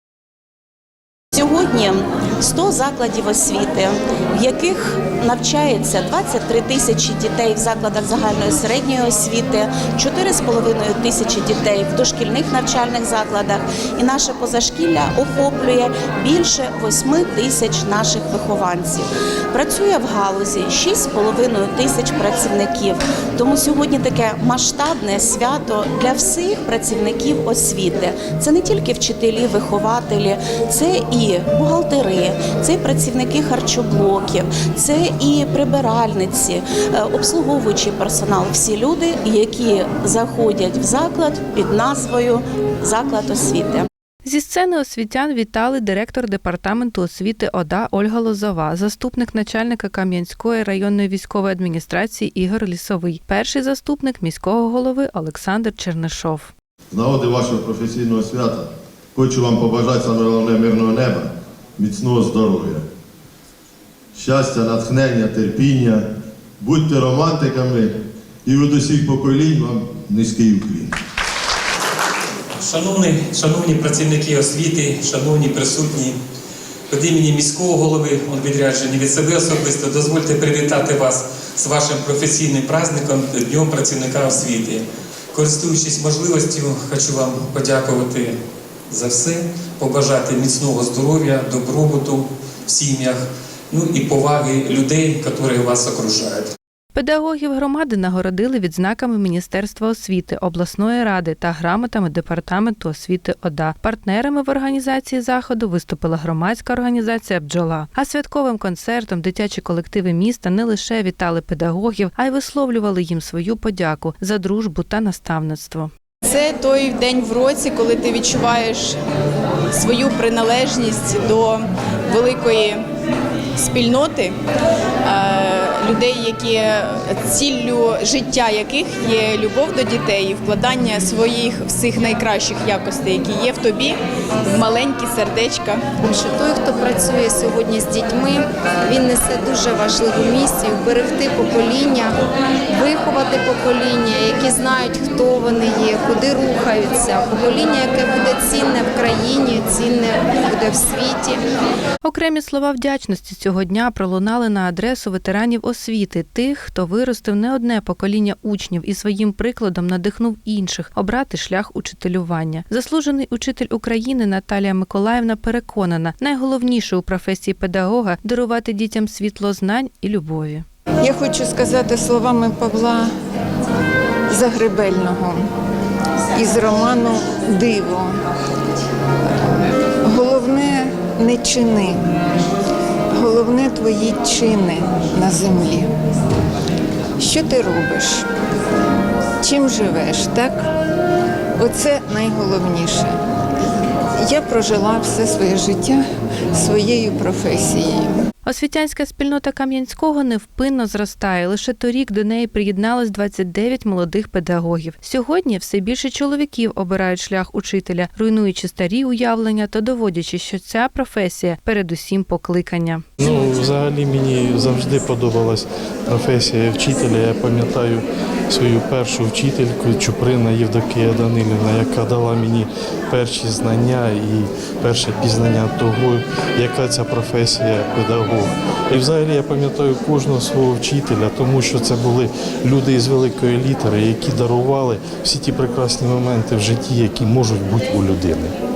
Сьогодні 100 закладів освіти, в яких навчається 23 тисячі дітей в закладах загальної середньої освіти, 4,5 тисячі дітей в дошкільних навчальних закладах, і наше позашкілля охоплює більше 8 тисяч наших вихованців. Працює в галузі 6,5 тисяч працівників. Тому сьогодні таке масштабне свято для всіх працівників освіти. Це не тільки вчителі, вихователі, це і бухгалтери, це і працівники харчоблоків, це і прибиральниці, е, обслуговуючий персонал. Всі люди, які заходять в заклад під назвою заклад освіти. Зі сцени освітян вітали директор департаменту освіти ОДА Ольга Лозова, заступник начальника Кам'янської районної військової адміністрації Ігор Лісовий, перший заступник міського голови Олександр Чернишов. З нагоди вашого професійного свята хочу вам побажати саме мирного неба, міцного здоров'я, щастя, натхнення, терпіння. Будьте романтиками і від усіх поколінь вам низький уклін. Шановні, шановні працівники освіти, шановні присутні, від імені міського голови, он відряджені від себе особисто, дозвольте привітати вас з вашим професійним праздником Днем працівника освіти. Користуючись можливістю, хочу вам подякувати за все, побажати міцного здоров'я, добробуту в сім'ях, ну і поваги людей, які вас окружають. Педагогів громади нагородили відзнаками Міністерства освіти, обласної ради та грамотами департаменту освіти ОДА. Партнерами в організації заходу виступила громадська організація Бджола. А святковим концертом дитячі колективи міста не лише вітали педагогів, а й висловлювали їм свою подяку за дружбу та наставництво. Це той день в році, коли ти відчуваєш свою приналежність до великої спільноти. Е, людей, які ціллю життя яких є любов до дітей і вкладання своїх всіх найкращих якостей, які є в тобі, в маленькі сердечка. що той, хто працює сьогодні з дітьми, він несе дуже важливу місію берегти покоління, виховати покоління, які знають, хто вони є, куди рухаються. Покоління, яке буде цінне в країні, цінне буде в світі. Окремі слова вдячності цього дня пролунали на адресу ветеранів освіти, тих, хто виростив не одне покоління учнів і своїм прикладом надихнув інших обрати шлях учителювання. Заслужений учитель України Наталія Миколаївна переконана, найголовніше у професії педагога дарувати дітям світло знань і любові. Я хочу сказати словами Павла Загребельного із роману Диво. Головне не чини, головне твої чини на землі. Що ти робиш? Чим живеш, так? Оце найголовніше. Я прожила все своє життя своєю професією. Освітянська спільнота Кам'янського невпинно зростає. Лише торік до неї приєдналось 29 молодих педагогів. Сьогодні все більше чоловіків обирають шлях учителя, руйнуючи старі уявлення та доводячи, що ця професія передусім покликання. Ну, взагалі мені завжди подобалась професія вчителя. Я пам'ятаю свою першу вчительку Чуприна Євдокія Данилівна, яка дала мені перші знання і перше пізнання того, яка ця професія педагога. І взагалі я пам'ятаю кожного свого вчителя, тому що це були люди із великої літери, які дарували всі ті прекрасні моменти в житті, які можуть бути у людини.